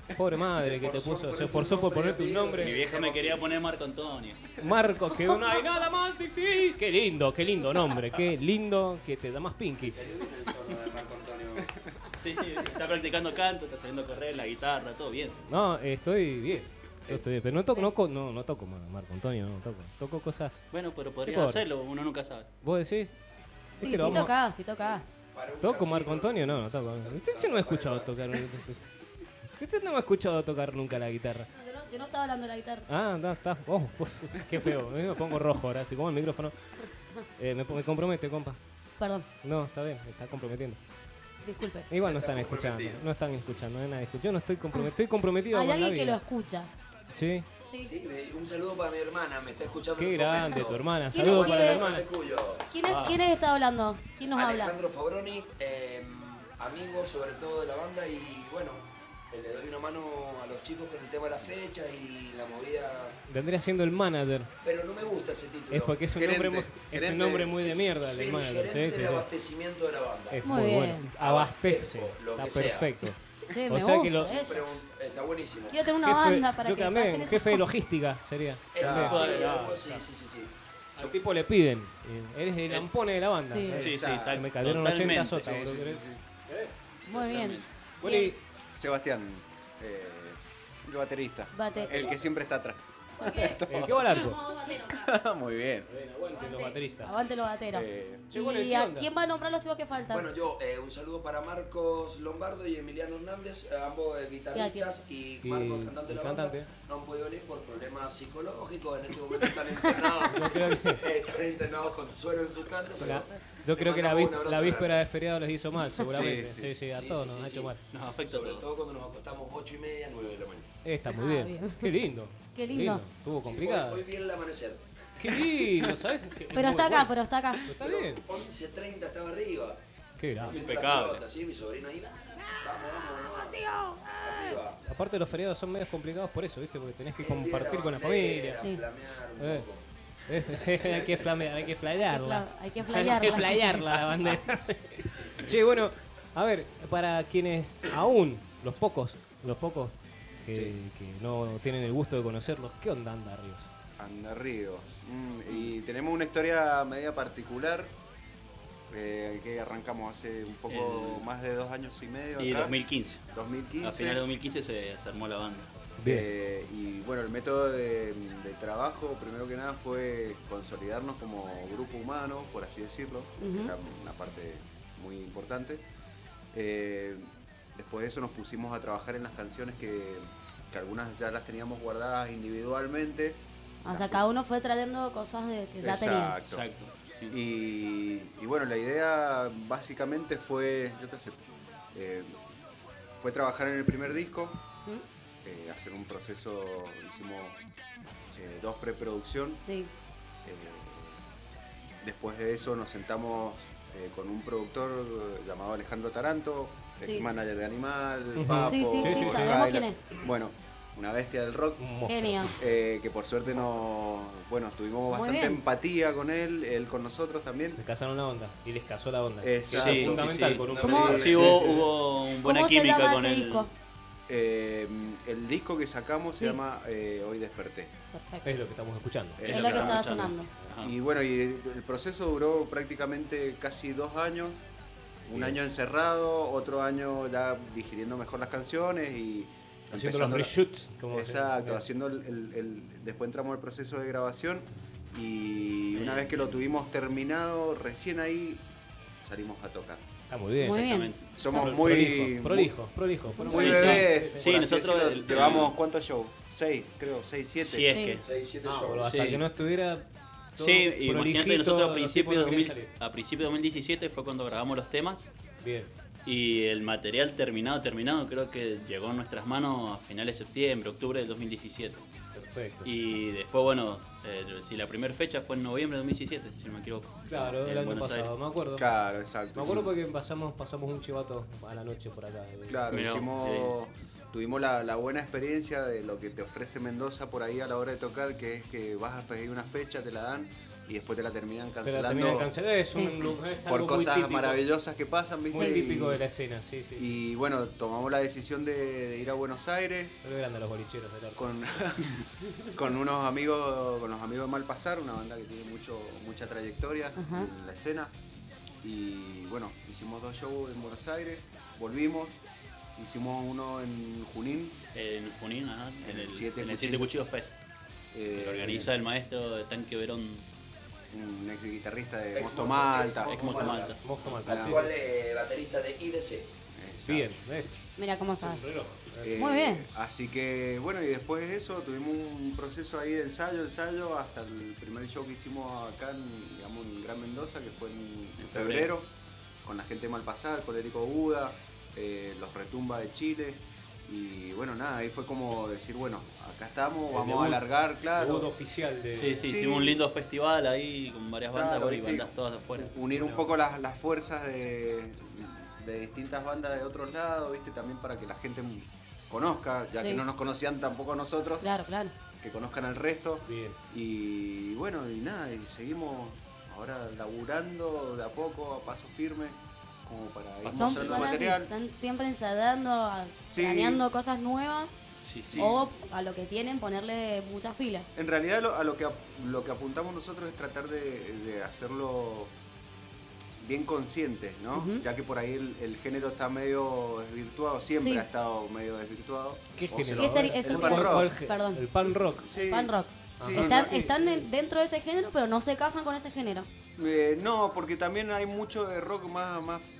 Pobre madre que te puso, se esforzó por ponerte un Mi nombre. vieja me quería poner Marco Antonio. Marcos, que no hay nada más difícil. Qué lindo, qué lindo nombre. Qué lindo que te llamas Pinky. Sí, sí, está practicando canto, está saliendo a correr, la guitarra, todo bien. No, eh, estoy bien. Yo estoy bien. Pero no toco, no, co- no, no toco Mar- Marco Antonio, no toco. Toco cosas. Bueno, pero podrías Por- hacerlo, uno nunca sabe. ¿Vos decís? Es Sí, que sí lo vamos a- toca, sí toca. ¿Toco Marco Antonio? No, no toco. Usted yo no me ha escuchado tocar. Usted no me ha escuchado tocar nunca la guitarra. No, Yo no, yo no estaba hablando de la guitarra. Ah, no, está. Oh, qué feo. Me pongo rojo ahora. Si como el micrófono. Eh, me, me compromete, compa. Perdón, No, está bien, me está comprometiendo. disculpe. Igual no están escuchando. No están escuchando, no hay nadie escuchando. Yo no estoy comprometido. Estoy comprometido con Hay la alguien que lo vida. escucha. Sí. Sí. Un saludo para mi hermana, me está escuchando. este Qué grande, tu hermana. ¿Quién Saludos es para la que- hermana. Cuyo. ¿Quién, es- quién es que está hablando? ¿Quién nos habla? Alejandro Fabroni, eh, amigos sobre todo de la banda y bueno, eh, le doy una mano a los chicos con el tema de la fecha y la movida. Vendría siendo el manager. Pero no me gusta ese título. Es porque es un Gerente, nombre, mu- es gerente, un nombre muy de mierda, soy el el manager. gerente sí, sí, del sí. abastecimiento de la banda. Es Muy muy, bueno. bien. Abastece. Lo Está que sea. perfecto. Sí, O me sea que gusta los- eso. Pregun- Está buenísimo. Quiero tener una Jefe- banda para yo que también, pasen esas jefe de cosas. logística sería. Eso, Sí. sí, claro, algo- sí, sí, sí, sí. Al tipo le piden. eh, Eres el lampone de la banda. Sí. Eh, Sí, sí, Exacto. tal- Me cayeron 80 totalmente. sotas, boludo. Muy bien. Bueno, y- Sebastián, eh, el baterista. Bate. El que siempre está atrás. Ah, ¿Por qué? eh, ¿Qué va al arco? No, batero. Muy bien. Aguante los bateristas. Aguante los bateros. Eh, Che, bueno, ¿y ¿Y qué a onda? quién va a nombrar los chicos que faltan? Bueno, yo, eh, un saludo para Marcos Lombardo y Emiliano Hernández, eh, ambos eh, guitarristas y Y Marcos, cantante de la el cantante. banda. No han podido venir por problemas psicológicos, en este momento están internados, creo que- eh, están internados con suero en su casa. pero La- yo les creo que la, vis- mandamos un abrazo la víspera grande. de feriado les hizo mal, seguramente. Sí, sí, a Sí, todos sí, nos sí, ha sí. hecho mal. Nos afecta a Sobre todos. todo cuando nos acostamos 8 y media, 9 de la mañana. Está muy Ah, bien. bien. Qué lindo. Qué lindo. Estuvo Hoy, complicado. hoy viene el amanecer. Qué lindo, ¿sabes? pero está acá, pero está acá. pero... Está bien. 11.30 estaba arriba. Qué grande. Viendo las Impecable. pelotas, ¿sí? Mi sobrino ahí. Vamos, vamos, vamos. Arriba. Aparte los feriados son medios complicados por eso, ¿viste? Porque tenés que El día de compartir con la bandera, familia. Sí. flamear un Eh. poco. hay que flamear, hay que flayarla. Hay que Hay que flayarla. flayarla la bandera. che, bueno, a ver, para quienes aún, los pocos, los pocos que, que no tienen el gusto de conocerlos, ¿qué onda anda Ríos? Anda Ríos. Mm, y tenemos una historia media particular eh, que arrancamos hace un poco El- más de dos años y medio. Y atrás, 2015. A 2015. finales de 2015 se, se armó la banda. Eh, y bueno, el método de, de trabajo, primero que nada, fue consolidarnos como grupo humano, por así decirlo, que Ujú. era una parte muy importante. Eh, después de eso nos pusimos a trabajar en las canciones que, que algunas ya las teníamos guardadas individualmente. O sea, cada uno fue trayendo cosas de, que ya tenía. Exacto. Exacto. Sí. Y, y bueno, la idea básicamente fue, yo te acepto, eh, fue trabajar en el primer disco, ¿Mm? eh, hacer un proceso, hicimos eh, dos preproducción. Sí. eh, después de eso nos sentamos eh, con un productor eh, llamado Alejandro Taranto, ex Sí. manager de Animal, Ujú. Papo, Sí, sí, sí, sí, sabemos Skylar. quién es. Bueno, una bestia del rock. Un monstruo. Genio. eh, que por suerte nos bueno tuvimos Muy bastante bien. empatía con él, él con nosotros también. Les cazaron la onda y les cazó la onda. Exacto. Que es fundamental Sí, sí. con un ¿Cómo? proyecto. Sí, hubo, hubo una buena ¿Cómo se química llama con ese el. disco? Eh, el disco que sacamos Sí. se llama eh, Hoy Desperté. Perfecto. Es lo que estamos escuchando. Eh, Es lo que estaba escuchando. sonando. Ah. Ajá. Y bueno, y el proceso duró prácticamente casi dos años. Un año encerrado, otro año ya digiriendo mejor las canciones y Haciendo los la- reshoots. como se- Exacto, haciendo el, el- el- después entramos al proceso de grabación y una vez que lo tuvimos terminado, recién ahí salimos a tocar. Está muy bien. Muy bien. Exactamente. Somos Pro- muy Prolijo, prolijo. prolijo. Muy Sí, bebés. sí. por Sí, así nosotros decirlo. el- llevamos cuántos shows? Seis, creo, seis, siete. Si es que. Seis, siete Ah, shows. boludo, hasta Sí. que no estuviera. todo Sí, y imagínate que prolijito, nosotros a los principios, tipos de no querían 2000 a principios de 2017 fue cuando grabamos los temas salir. Bien. y el material terminado, terminado, creo que llegó a nuestras manos a finales de septiembre, octubre del 2017. Perfecto. Y después, bueno, eh, si la primera fecha fue en noviembre de 2017, si no me equivoco. claro, en el año Buenos pasado, Aires. me acuerdo. Claro, exacto. Me acuerdo Hicimos- porque pasamos, pasamos un chivato a la noche por acá. Claro, Mirá, hicimos, tuvimos la, la buena experiencia de lo que te ofrece Mendoza por ahí a la hora de tocar, que es que vas a pedir una fecha, te la dan y después te la terminan Pero cancelando también cancelar es un lugar es por algo muy cosas típico, maravillosas que pasan, ¿viste? Muy Y- típico de la escena, sí, sí. sí. Y bueno, tomamos la decisión de, de ir a Buenos Aires Pero eran de los bolicheros del arco. con, con unos amigos, con los amigos de Malpasar, una banda que tiene mucho, mucha trayectoria Ajá. en la escena. Y bueno, hicimos dos shows en Buenos Aires, volvimos, hicimos uno en Junín, En Junín, ajá, en el Siete en el Siete Cuchillos. Cuchillos Fest. eh, que lo organiza el maestro de Tanque Verón, eh, un ex guitarrista de Ex Mosto Mosto- Malta. ex ex Mosto Malta. Malta. Vos como Ah, Al alcalde. cual eh, baterista de IDC. Exacto. Bien, ¿ves? Mira cómo sabe. Eh, Muy bien. Así que bueno, y después de eso tuvimos un proceso ahí de ensayo, ensayo, hasta el primer show que hicimos acá en, digamos, en Gran Mendoza, que fue en, en febrero, febrero. con la gente de Malpasar, con Érico Buda, eh, los Retumba de Chile. Y bueno, nada, ahí fue como decir, bueno, acá estamos, El vamos debut- a alargar, Debut claro. oficial de. Sí, sí, Sí. hicimos un lindo festival ahí con varias bandas Claro, y viste, bandas todas de afuera. Unir un poco las, las fuerzas de, de distintas bandas de otros lados, ¿viste? También para que la gente m- conozca, ya que Sí. no nos conocían tampoco a nosotros, Claro, claro. que conozcan al resto. Bien. Y bueno, y nada, y seguimos ahora laburando de a poco, a paso firme, como para ir Son mostrando personas que material. están siempre ensayando, a- Sí. planeando cosas nuevas Sí, sí. o a lo que tienen ponerle muchas filas. En realidad lo, a lo que, ap- lo que apuntamos nosotros es tratar de, de hacerlo bien consciente, ¿no? Ujú. Ya que por ahí el, el género está medio desvirtuado, siempre Sí. ha estado medio desvirtuado. ¿Qué O Oh, se género? lo- ¿Qué sería eso? El pan rock. Perdón. El pan rock. Sí. Pan rock. Sí, están no, sí. están en- dentro de ese género, pero no se casan con ese género. Eh, no, porque también hay mucho de rock más, más